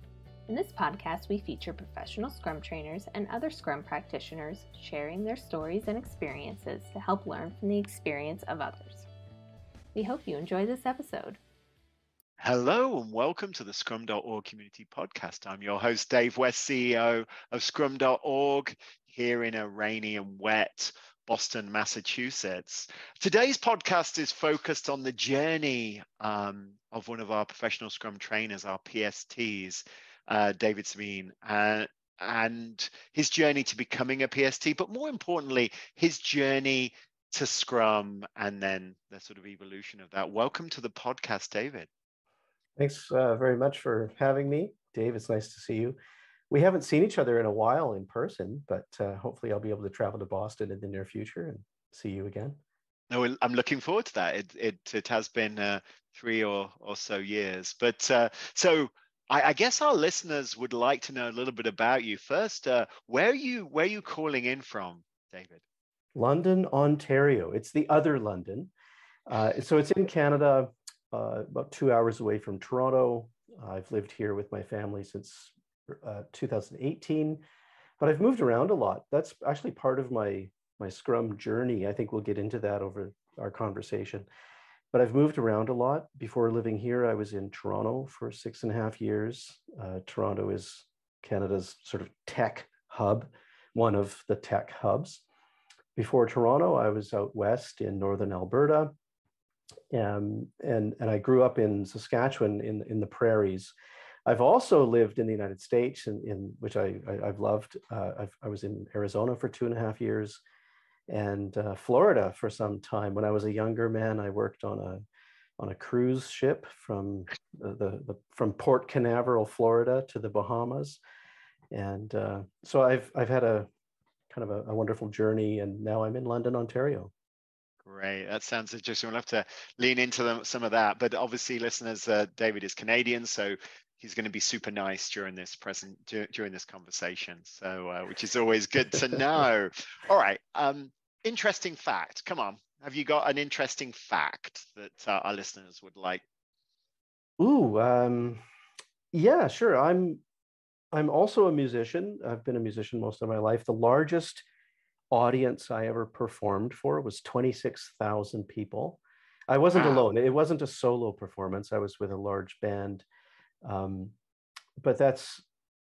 In this podcast, we feature professional Scrum trainers and other Scrum practitioners sharing their stories and experiences to help learn from the experience of others. We hope you enjoy this episode. Hello and welcome to the Scrum.org Community Podcast. I'm your host, Dave West, CEO of Scrum.org, here in a rainy and wet Boston, Massachusetts. Today's podcast is focused on the journey um, of one of our professional Scrum trainers, our PSTs, uh, David Sabine, uh, and his journey to becoming a PST, but more importantly, his journey to Scrum and then the sort of evolution of that. Welcome to the podcast, David. Thanks uh, very much for having me, Dave. It's nice to see you we haven't seen each other in a while in person, but uh, hopefully I'll be able to travel to Boston in the near future and see you again. No, I'm looking forward to that. It it, it has been uh, three or, or so years, but uh, so I, I, guess our listeners would like to know a little bit about you. First, uh, where are you where are you calling in from, David? London, Ontario. It's the other London. Uh, so it's in Canada, uh, about two hours away from Toronto. I've lived here with my family since uh, 2018, but I've moved around a lot. That's actually part of my my Scrum journey. I think we'll get into that over our conversation. But I've moved around a lot. Before living here, I was in Toronto for six and a half years. Uh, Toronto is Canada's sort of tech hub, one of the tech hubs. Before Toronto, I was out west in northern Alberta. Um, and, and I grew up in Saskatchewan in, in the prairies. I've also lived in the United States, in, in which I, I have loved. Uh, I've, i was in Arizona for two and a half years, and uh, Florida for some time. When I was a younger man, I worked on a on a cruise ship from the, the, the from Port Canaveral, Florida, to the Bahamas, and uh, so I've I've had a kind of a, a wonderful journey, and now I'm in London, Ontario. Great. That sounds interesting. We'll have to lean into them, some of that. But obviously, listeners, uh, David is Canadian, so he's going to be super nice during this present during this conversation. So uh, which is always good to know. All right um interesting fact. Come on. Have you got an interesting fact that uh, our listeners would like? Ooh um yeah sure. I'm i'm also a musician. I've been a musician most of my life. The largest audience i ever performed for was 26000 people. I wasn't wow. alone. It wasn't a solo performance. I was with a large band um, but that's